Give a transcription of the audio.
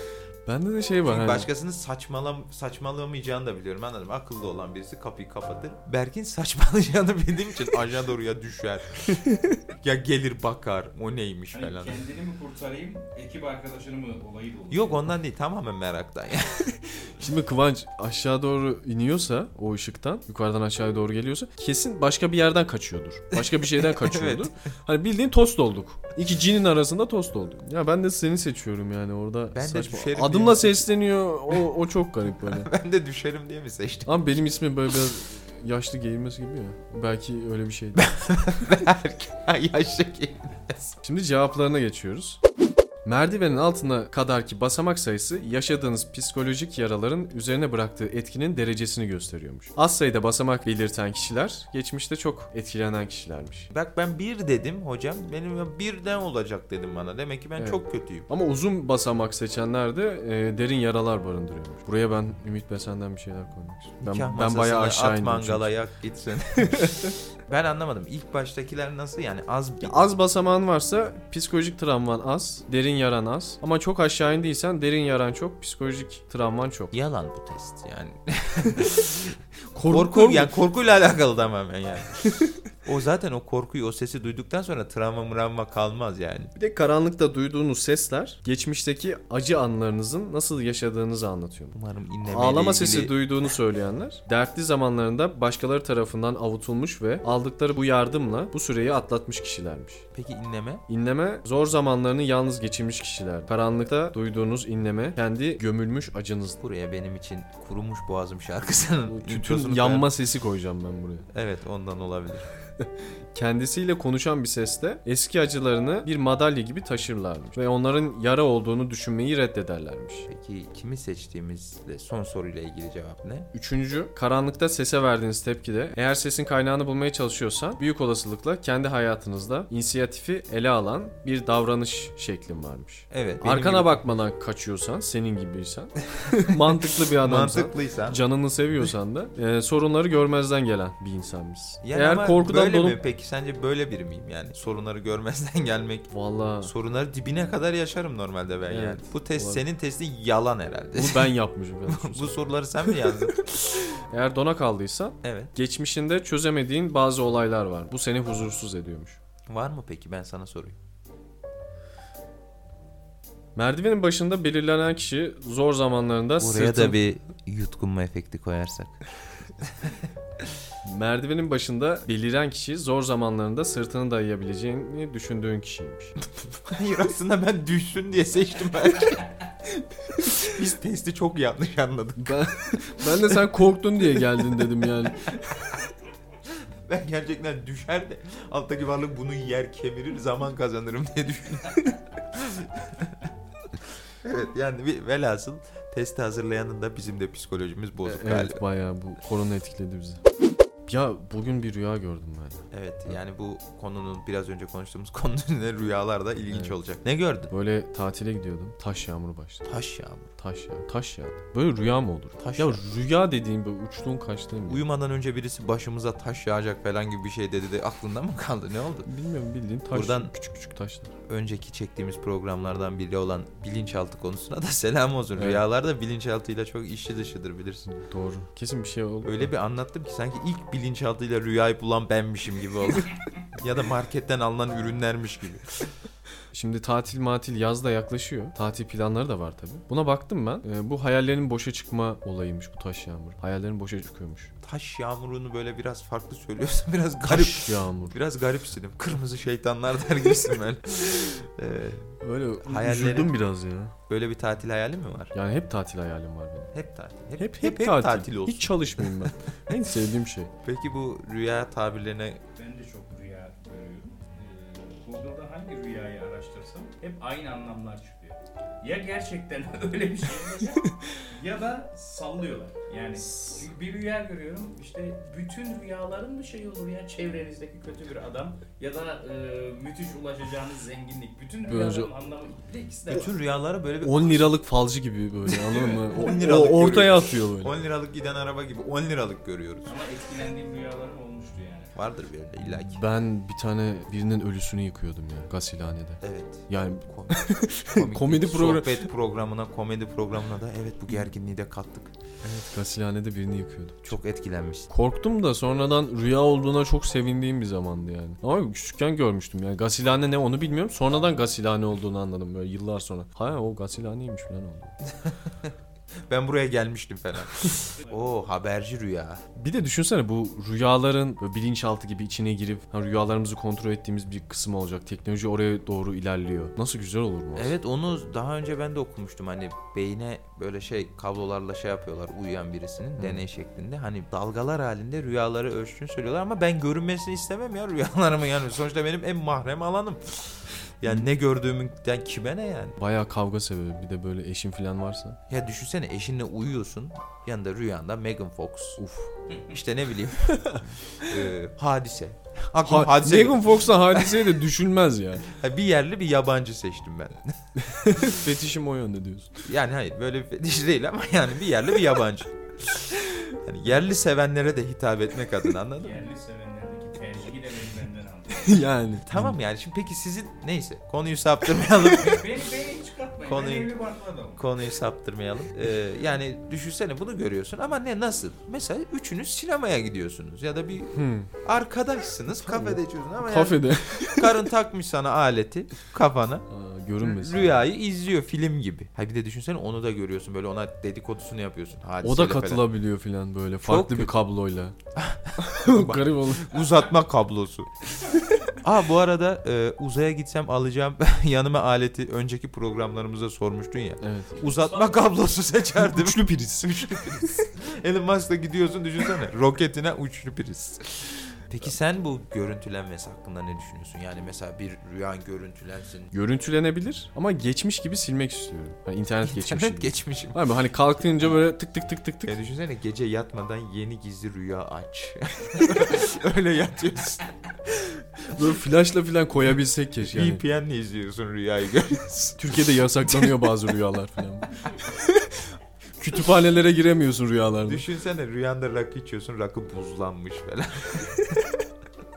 Bende de şey var. Çünkü hani- başkasının saçmalam saçmalamayacağını da biliyorum anladım. Akıllı olan birisi kapıyı kapatır. Berk'in saçmalayacağını bildiğim için aşağı doğru ya düşer. ya gelir bakar o neymiş Hani falan. kendini mi kurtarayım, ekip arkadaşını mı olayı da olur. Yok ondan değil tamamen meraktan yani. Şimdi Kıvanç aşağı doğru iniyorsa o ışıktan yukarıdan aşağıya doğru geliyorsa kesin başka bir yerden kaçıyordur. Başka bir şeyden kaçıyordur. Hani bildiğin tost olduk. İki cinin arasında tost olduk. Ya ben de seni seçiyorum yani orada. Ben de saçma. düşerim Adımla diye- sesleniyor. O, o çok garip böyle. ben de düşerim diye mi seçtim? Ama benim ismim böyle biraz yaşlı giyinmesi gibi ya. Belki öyle bir şey. şeydi. Berk yaşa ki. Şimdi cevaplarına geçiyoruz. Merdivenin altına kadarki basamak sayısı yaşadığınız psikolojik yaraların üzerine bıraktığı etkinin derecesini gösteriyormuş. Az sayıda basamak belirten kişiler geçmişte çok etkilenen kişilermiş. Bak ben bir dedim hocam. Benim ya birden olacak dedim bana. Demek ki ben Evet. çok kötüyüm. Ama uzun basamak seçenler de e, derin yaralar barındırıyormuş. Buraya ben Ümit Besen'den bir şeyler koymak Nikah istiyorum. Ben, ben masasına bayağı aşağı at indim. çünkü. mangala yak gitsin. ben anlamadım. İlk baştakiler nasıl yani az bir... Ya az basamağın varsa psikolojik travman az, derin yaran az. Ama çok aşağı indiysen derin yaran çok, psikolojik travman çok. Yalan bu test yani. Korku, Korku, korku. yani korkuyla alakalı tamamen yani. o zaten o korkuyu o sesi duyduktan sonra travma mravma kalmaz yani. Bir de karanlıkta duyduğunuz sesler geçmişteki acı anlarınızın nasıl yaşadığınızı anlatıyor. Umarım inlemeyle Ağlama ilgili- sesi duyduğunu söyleyenler dertli zamanlarında başkaları tarafından avutulmuş ve aldıkları bu yardımla bu süreyi atlatmış kişilermiş. Peki inleme? İnleme zor zamanlarını yalnız geçirmiş kişiler. Karanlıkta duyduğunuz inleme kendi gömülmüş acınız. Buraya benim için kurumuş boğazım şarkısının Tütün introsunu yanma sesi koyacağım ben buraya. koyar- Evet ondan olabilir. Kendisiyle konuşan bir seste eski acılarını bir madalya gibi taşırlarmış ve onların yara olduğunu düşünmeyi reddederlermiş. Peki kimi seçtiğimizle son soruyla ilgili cevap ne? Üçüncü, karanlıkta sese verdiğiniz tepkide eğer sesin kaynağını bulmaya çalışıyorsan büyük olasılıkla kendi hayatınızda inisiyatifi ele alan bir davranış şeklin varmış. Evet. benim Arkana gibi- bakmadan kaçıyorsan, senin gibiysen, mantıklı bir adamsan, Mantıklıysan. canını seviyorsan da e, sorunları görmezden gelen bir insanmışsın. Yani eğer ama korkudan böyle dolup... mi? Peki sence böyle biri miyim yani? Sorunları görmezden gelmek. Valla Sorunları dibine kadar yaşarım normalde ben yani. Evet, Bu test doğru. senin testin yalan herhalde. bunu ben yapmışım. ben düşünsene. Bu soruları sen mi yazdın? Eğer dona kaldıysan evet. geçmişinde çözemediğin bazı olaylar var. Bu seni huzursuz ediyormuş. Var mı peki ben sana sorayım. Merdivenin başında belirlenen kişi zor zamanlarında Buraya sırtın- da bir yutkunma efekti koyarsak. merdivenin başında beliren kişi zor zamanlarında sırtını dayayabileceğini düşündüğün kişiymiş. Hayır aslında ben düşsün diye seçtim belki. Biz testi çok yanlış anladık. Ben, ben de sen korktun diye geldin dedim yani. Ben gerçekten düşer de alttaki varlık bunu yer kemirir zaman kazanırım diye düşündüm. evet yani bir, velhasıl testi hazırlayanın da bizim de psikolojimiz bozuk galiba. Evet bayağı bu korona etkiledi bizi. Ya bugün bir rüya gördüm ben. Evet yani bu konunun biraz önce konuştuğumuz konunun üzerine rüyalar da ilginç Evet. olacak. Ne gördün? Böyle tatile gidiyordum. Taş yağmuru başladı. Taş yağmur. Taş ya, taş ya. Böyle rüya mı olur? Taş ya yağmur. rüya dediğin böyle uçtuğun kaçtığın bir- Uyumadan önce birisi başımıza taş yağacak falan gibi bir şey dedi de aklında mı kaldı? Ne oldu? Bilmiyorum bildiğin taş. Buradan- küçük küçük taşlar. Önceki çektiğimiz programlardan biri olan bilinçaltı konusuna da selam olsun. Evet. Rüyalar da bilinçaltıyla çok işi dışıdır bilirsin. Doğru. Kesin bir şey oldu. Öyle bir anlattım ki sanki ilk bilinçaltıyla rüyayı bulan benmişim gibi oldu. ya da marketten alınan ürünlermiş gibi. Şimdi tatil matil yaz da yaklaşıyor. Tatil planları da var tabii. Buna baktım ben. Ee, bu hayallerin boşa çıkma olayıymış bu taş yağmuru. Hayallerin boşa çıkıyormuş. Taş yağmurunu böyle biraz farklı söylüyorsun biraz garip. Taş yağmur. Biraz garipsinim. Kırmızı şeytanlar der gibisin ben. Ee, Öyle Hayallerin- üzüldüm biraz ya. böyle bir tatil hayali mi var? Yani hep tatil hayalim var benim. Hep tatil. Hep Hep hep, tatil. olsun. Hiç çalışmayayım ben. en sevdiğim şey. Peki bu rüya tabirlerine Ben de çok rüya görüyorum. Ee, Google'da hangi rüyayı araştırsam hep aynı anlamlar çıkıyor. Ya gerçekten öyle bir şey olacak ya da sallıyorlar. Yani çünkü bir rüya görüyorum işte bütün rüyaların bir şey olur ya çevrenizdeki kötü bir adam ya da e, müthiş ulaşacağınız zenginlik. Bütün Böyle önce- rüyaların anlamı bir de ikisi de var. bütün rüyalara böyle bir 10 liralık falcı gibi böyle anladın mı? 10 O- liralık o ortaya görüyoruz. atıyor böyle. 10 liralık giden araba gibi 10 liralık görüyoruz. Ama etkilendiğim rüyalarım olmuştu yani. Vardır bir yerde illaki. Ben bir tane birinin ölüsünü yıkıyordum ya gasilhanede. Evet. Yani Ko- komik Komedi bir program- Sohbet programına, komedi programına da evet bu gerginliği de kattık. gasilhanede birini yıkıyordum. Çok etkilenmiş. Korktum da sonradan rüya olduğuna çok sevindiğim bir zamandı yani. Ama küçükken görmüştüm yani. Gasilhane ne onu bilmiyorum. Sonradan gasilhane olduğunu anladım böyle yıllar sonra. Ha o gasilhaneymiş falan oldu. Ben buraya gelmiştim falan. Oo haberci rüya. Bir de düşünsene bu rüyaların böyle bilinçaltı gibi içine girip ha, rüyalarımızı kontrol ettiğimiz bir kısım olacak. Teknoloji oraya doğru ilerliyor. Nasıl güzel olur mu? Evet onu daha önce ben de okumuştum. Hani beyne böyle şey kablolarla şey yapıyorlar uyuyan birisinin Hı. deney şeklinde. Hani dalgalar halinde rüyaları ölçtüğünü söylüyorlar ama ben görünmesini istemem ya rüyalarımın yani. Sonuçta benim en mahrem alanım. Yani ne gördüğümden kime ne yani? Bayağı kavga sebebi. Bir de böyle eşin falan varsa. Ya düşünsene eşinle uyuyorsun. Yanında rüyanda Megan Fox. Uf. İşte ne bileyim. Ee, hadise. Aklıma Ha, hadise. Megan Fox'la hadiseyi de düşünmez ya. Ha, bir yerli bir yabancı seçtim ben. Fetişim o yönde diyorsun. Yani hayır böyle bir fetiş değil ama yani bir yerli bir yabancı. Yani yerli sevenlere de hitap etmek adına anladın mı? Yerli sevenlerdeki tercihi de beni benden aldı. yani. Tamam yani şimdi peki sizin neyse konuyu saptırmayalım. beni, beni çıkartmayın. Konuyu- Ben evli barklı adamım. konuyu saptırmayalım. Ee, yani düşünsene bunu görüyorsun ama ne nasıl? Mesela üçünüz sinemaya gidiyorsunuz ya da bir Hmm. arkadaşsınız kafede içiyorsun ama yani Kafede. karın takmış sana aleti kafana. Aa, görünmesin. Rüyayı izliyor film gibi. Ha bir de düşünsene onu da görüyorsun böyle ona dedikodusunu yapıyorsun. O da hadiseyle falan. katılabiliyor falan böyle farklı bir kötü. kabloyla. Bak. Garip olur. Uzatma kablosu. Aa bu arada e, uzaya gitsem alacağım yanıma aleti önceki programlarımızda sormuştun ya. Evet. Uzatma kablosu seçerdim. Üçlü priz. Elon Musk'la gidiyorsun düşünsene. Roketine uçlu priz. Peki sen bu görüntülenmesi hakkında ne düşünüyorsun? Yani mesela bir rüyan görüntülensin. Görüntülenebilir ama geçmiş gibi silmek istiyorum. Hani internet geçmiş İnternet gibi. geçmişim. Abi hani kalktığınca böyle tık tık tık tık tık. Ya düşünsene gece yatmadan yeni gizli rüya aç. Öyle yatıyorsun. Böyle flashla falan koyabilsek keşke. Yani. VPN'le izliyorsun rüyayı görüyorsun. Türkiye'de yasaklanıyor bazı rüyalar falan. Kütüphanelere giremiyorsun rüyalarda. Düşünsene rüyanda rakı içiyorsun rakı buzlanmış falan.